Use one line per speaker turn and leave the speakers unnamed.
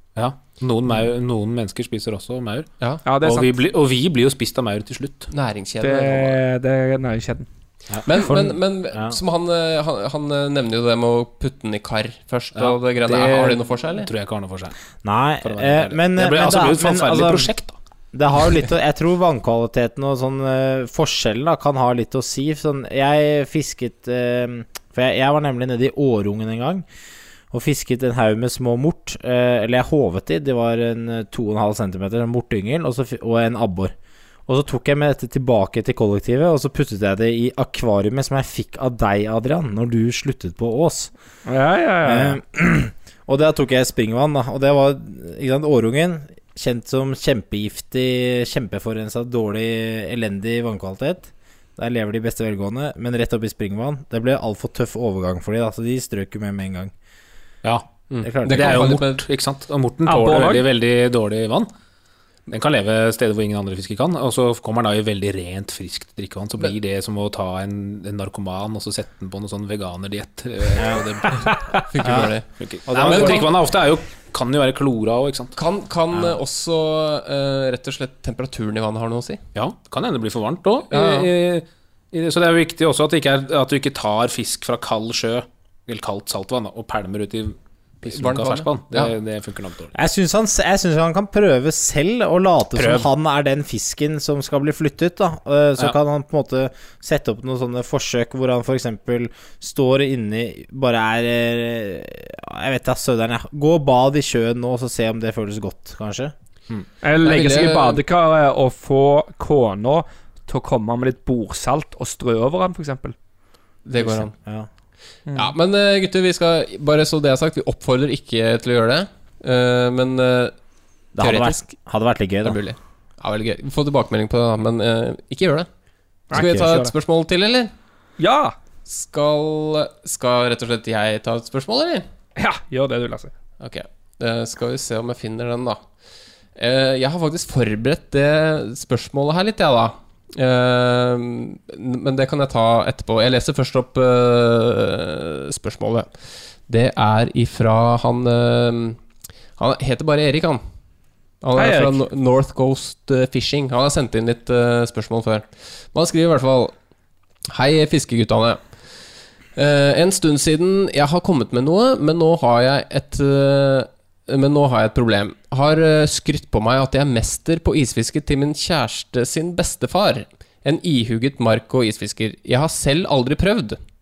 Ja. Noen, maur, noen mennesker spiser også maur.
ja.
Ja, det er
Og vi,
sant.
blir, og vi blir jo spist av maur til slutt.
Næringskjede.
Det,
og-
det er næringskjeden.
Men, men, men
ja.
som han, eh, han, han eh, nevner jo det med å putte den i kar først.
Ja,
og det greiene
det-
der. Har det noe for seg, eller?
Tror jeg ikke har noe for seg.
Nei,
For å være
eh,
helt ærlig.
men
det blir,
men
altså,
da-
det blir et
men,
forferdelig
altså,
prosjekt, da.
Det har jo litt å Jeg tror vannkvaliteten og sånn eh, forskjellen da kan ha litt å si. Sånn, jeg fisket eh, For jeg, jeg var nemlig nede i Årungen en gang og fisket en haug med små mort. eh, eller jeg håvet de. De var en eh, 2,5 cm, en mortyngel og, så fi- og en abbor. Og så tok jeg med dette tilbake til kollektivet, og så puttet jeg det i akvariet som jeg fikk av deg, Adrian, når du sluttet på Ås.
Ja, ja, ja.
Eh, og der tok jeg springvann, da. Og det var ikke sant, årungen. Kjent som kjempegiftig, kjempeforurensa, dårlig, elendig vannkvalitet. Der lever de beste velgående, men rett opp i springvann. Det ble altfor tøff overgang for de, da, så de strøk jo med med en gang.
Ja.
Det
Mm.
klarte
Det
Det
kan
er jo
falle litt
mort, ikke sant. Og morten
Ja, på
tåler
lag.
veldig, veldig dårlig vann. Den kan leve steder hvor ingen andre fisker kan, og så kommer den da i veldig rent, friskt drikkevann. Så blir det som å ta en, en narkoman og så sette den på noe sånn veganerdiett. eh, og det-
Funker dårlig.
Nei, men
men-
Drikkevannet ofte er jo, kan jo være klora òg, ikke sant.
Kan, kan eh, også eh, rett og slett temperaturen i vannet har noe å si?
Ja, kan hende det blir for varmt òg.
Ja,
Så det er jo viktig også at, det ikke er, at du ikke tar fisk fra kald sjø eller kaldt saltvann da, og pælmer ut i
Varmt
pisslunka
vann,
ferskvann. Det,
ja.
det funker nok dårlig.
Jeg syns han, jeg synes han kan prøve selv å late
Prøv.
som han er den fisken som skal bli flyttet. Da. Eh, Så
Ja.
kan han på en måte sette opp noen sånne forsøk hvor han f.eks. står inni Bare er eh, Jeg vet da søderen, jeg. Gå og bad i sjøen nå, så se om det føles godt, kanskje.
Eller
Jeg
legge seg i
ville-
badekaret og få kona til å komme med litt bordsalt og strø over den, f.eks.
Det går an.
Ja.
Ja, Men eh, gutter, vi skal bare så det er sagt, vi oppfordrer ikke til å gjøre det. Eh, men eh,
Det hadde vært,
Teoretisk.
hadde vært litt gøy,
det
da.
er mulig. Ja, veldig gøy. Vi får tilbakemelding på det, da, men eh, ikke gjør det. Skal
Nei,
vi ta
ikke gjør
et spørsmål til, eller?
Ja!
Skal, skal rett og slett jeg ta et spørsmål, eller?
ja! Gjør det, du, Lasse.
Ok, eh, skal vi se om jeg finner den da Eh, Jeg har faktisk forberedt det spørsmålet her litt, jeg da Eh, Men det kan jeg ta etterpå Jeg leser først opp eh, spørsmålet Det er ifra han eh, Han heter bare Erik han han er
Hei,
fra
Erik.
Nor- North Coast eh, Fishing Han har sendt inn litt eh, spørsmål før Men han skriver i hvert fall Hei fiskeguttene Eh, en stund siden jeg har kommet med noe, men nå har jeg et eh, Men nå har jeg et problem. Har eh, skrytt på meg at jeg er mester på isfiske til min kjæreste sin bestefar. En ihuget mark- og isfisker. Jeg har selv aldri prøvd.